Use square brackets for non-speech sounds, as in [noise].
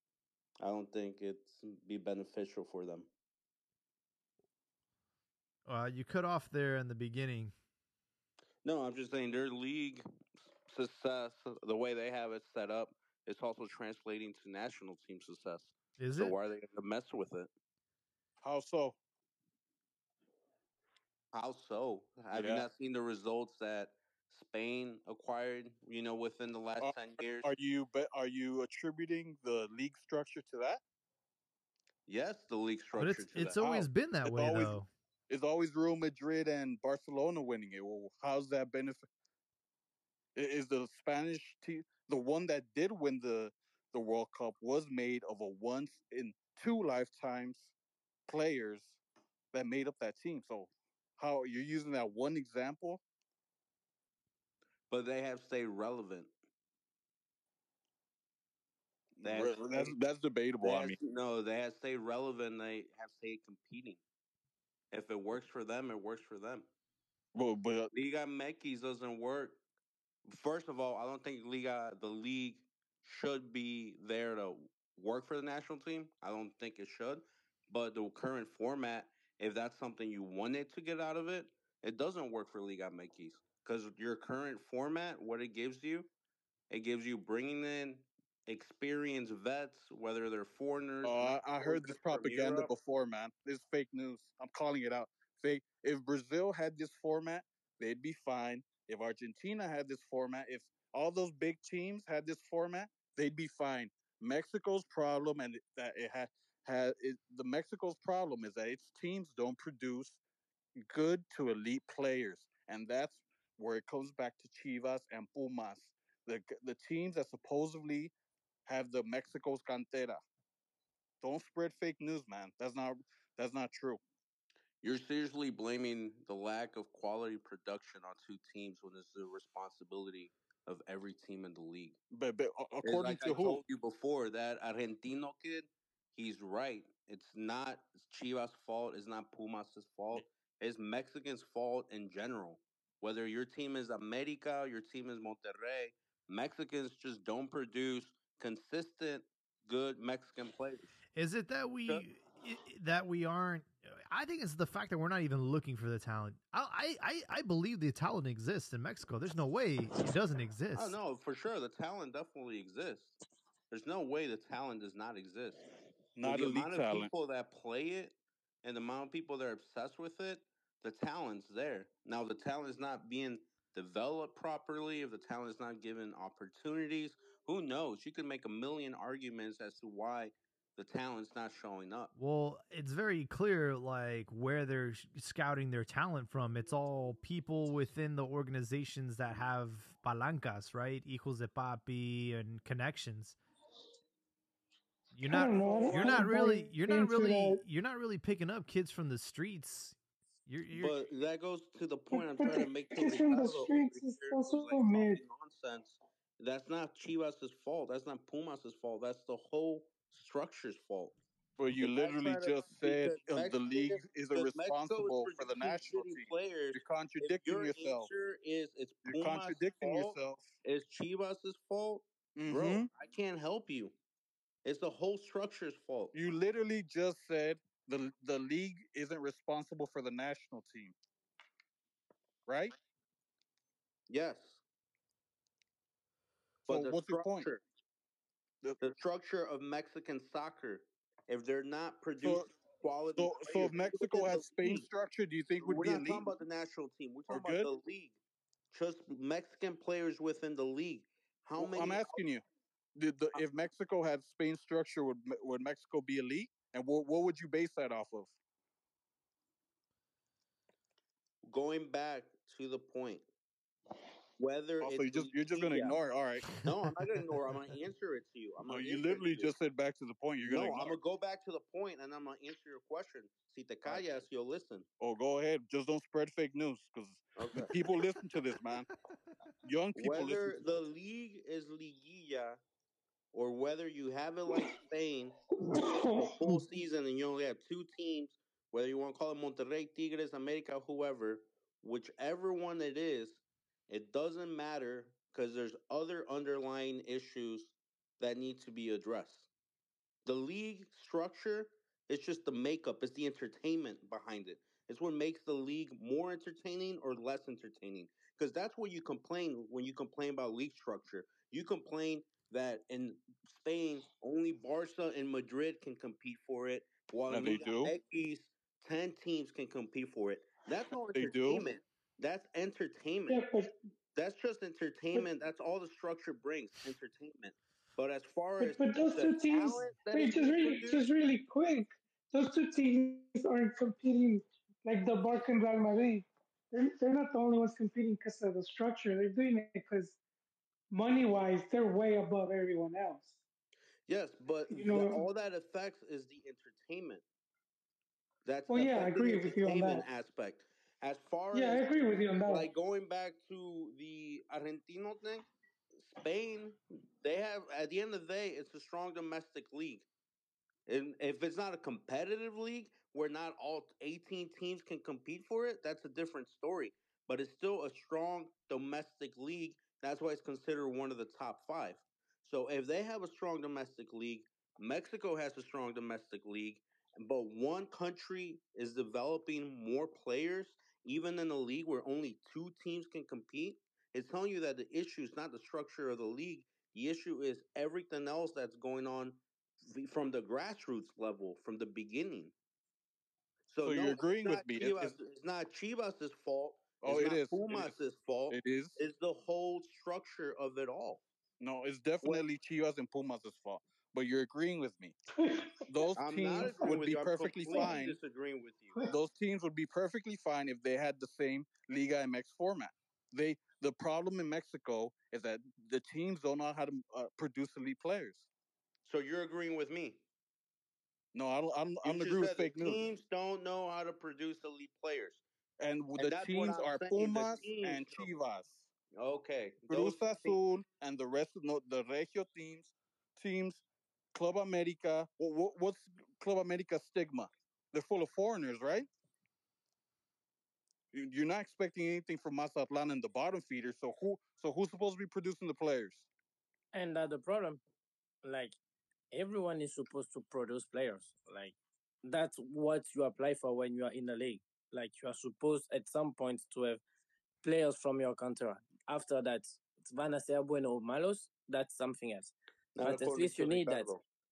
I don't think it's be beneficial for them. Uh, you cut off there in the beginning. No, I'm just saying their league success, the way they have it set up, it's also translating to national team success. Is it so it? why are they going to mess with it? How so? How so? Have you not seen the results that Spain acquired? You know, within the last Are- ten years. Are you be, are you attributing the league structure to that? yes, the league But structure. it's to it's that. always been that It's way always- though. It's always Real Madrid and Barcelona winning it. Well, how's that benefit? Is the Spanish team the one that did win the the World Cup was made of a once in two lifetimes players that made up that team. So how you're using that one example? But they have stayed relevant. That's- Re- That's that's debatable. They I have, mean, no, they have stayed relevant. They have stayed competing. If it works for them, it works for them. but, but Liga MX doesn't work. First of all, I don't think Liga the league should be there to work for the national team. I don't think it should. But the current format, if that's something you wanted to get out of it, it doesn't work for Liga MX because your current format, what it gives you, it gives you bringing in experienced vets, whether they're foreigners. Uh, not I heard this propaganda before, man. This is fake news. I'm calling it out. Fake. If Brazil had this format, they'd be fine. If Argentina had this format, if all those big teams had this format, they'd be fine. Mexico's problem, and it- that it had had it, the Mexico's problem is that its teams don't produce good to elite players, and that's where it comes back to Chivas and Pumas, the the teams that supposedly have the Mexico's cantera. Don't spread fake news, man. That's not that's not true. You're seriously blaming the lack of quality production on two teams when it's the responsibility of every team in the league. But, but according like to I who? told you before, that Argentino kid, he's right. It's not Chivas' fault. It's not Pumas' fault. It's Mexicans' fault in general. Whether your team is America, your team is Monterrey, Mexicans just don't produce consistent, good Mexican players. Is it that we i- i- that we aren't? I think it's the fact that we're not even looking for the talent. I I I, I believe the talent exists in Mexico. There's no way it doesn't oh, exist. Oh no, for sure, the talent definitely exists. There's no way the talent does not exist. With Not the elite amount of talent. people that play it and the amount of people that are obsessed with it, the talent's there. Now the talent is not being developed properly, if the talent is not given opportunities, who knows? You could make a million arguments as to why the talent's not showing up. Well, it's very clear, like where they're scouting their talent from. It's all people within the organizations that have palancas, right? Equals de papi and connections. You're not. don't know. I don't- You're not really. You're not really. You're not really picking up kids from the streets. You're. you're But that goes to the point I'm trying to make to from the Ricardo streets is here, also like, mid. nonsense. That's not Chivas' fault. That's not Pumas' fault. That's the whole structure's fault. But you If literally just said because uh, the league isn't because Mexico is responsible for the national team. Players. You're contradicting your yourself. is it's You're Pumas' contradicting fault, yourself. it's Chivas' fault, bro. Mhm. I can't help you. It's the whole structure's fault. You literally just said the the league isn't responsible for the national team. Right? Yes. So But the what's your point? The- the structure of Mexican soccer, if they're not producing quality, So so if Mexico has the Spain league, structure, do you think would we're be not talking about the national team. We're talking about good? the league. Just Mexican players within the league. How Well, many? I'm asking you. Did the, if Mexico had Spain structure, would would Mexico be elite? And what what would you base that off of? Going back to the point, whether oh, Also, it's you just you're just gonna ignore it. All right. No, I'm not gonna [laughs] ignore. I'm gonna answer it to you. I'm No, gonna you literally just said back to the point. You're gonna No, I'm gonna go back to the point and I'm gonna answer your question. Si te callas, you'll listen. Oh, go ahead. Just don't spread fake news because Okay. people listen to this, man. [laughs] Young people Whether the league is liguilla or whether you have it like [coughs] Spain, the full season and you only have two teams, whether you want to call it Monterrey, Tigres, America, whoever, whichever one it is, it doesn't matter because there's other underlying issues that need to be addressed. The league structure is just the makeup, it's the entertainment behind it. It's what makes the league more entertaining or less entertaining. Because that's what you complain when you complain about league structure. You complain that in Spain only Barca and Madrid can compete for it, while Now in they Liga do. MX, ten teams can compete for it. That's all They do. entertainment. That's entertainment. yeah, but That's just entertainment. That's all the structure brings, entertainment. But as far as but, but those two teams, wait, just really, produced, just really quick, those two teams aren't competing like the Barca and Real Madrid. They're, they're not the only ones competing because of the structure. They're doing it because money wise, they're way above everyone else. yes, but You know- all that affects is the entertainment. That's Well, yeah, I agree with you on that. aspect. As far Yeah, I agree with you on that. like going back to the Argentino thing, Spain, they have at the end of the day, it's a strong domestic league. And if it's not a competitive league where not all 18 teams can compete for it, that's a different story. But it's still a strong domestic league. That's why it's considered one of the top five. So if they have a strong domestic league, Mexico has a strong domestic league, but one country is developing more players, even in a league where only two teams can compete, it's telling you that the issue is not the structure of the league. The issue is everything else that's going on from the grassroots level, from the beginning. So, So you're agreeing with me. Chivas, it's- it's not Chivas' fault. Oh, it's it not is. It is. Pumas' fault. It is. It's the whole structure of it all. No, it's definitely Chivas and Pumas' fault. But you're agreeing with me. [laughs] Those I'm teams would be you. I'm perfectly fine. disagreeing with you. [laughs] Those teams would be perfectly fine if they had the same Liga MX format. They the problem in Mexico is that the teams don't know how to uh, produce elite players. So you're agreeing with me. No, I don't. I don't, I don't just agree with said the fake news. teams don't know how to produce elite players. And And the teams are Pumas teams and. Chivas. Okay. Cruz those teams- Azul and the rest of no, the Regio teams, teams, Club America. What, what's Club America stigma? They're full of foreigners, right? You- You're not expecting anything from Mazatlan and the bottom feeder. So who? So who's supposed to be producing the players? And that's the problem. Like everyone is supposed to produce players. Like that's what you apply for when you are in the league. Like you are supposed at some point to have players from your country. After that, it's van a bueno or malos. That's something else. not but at least you need that. Ricardo.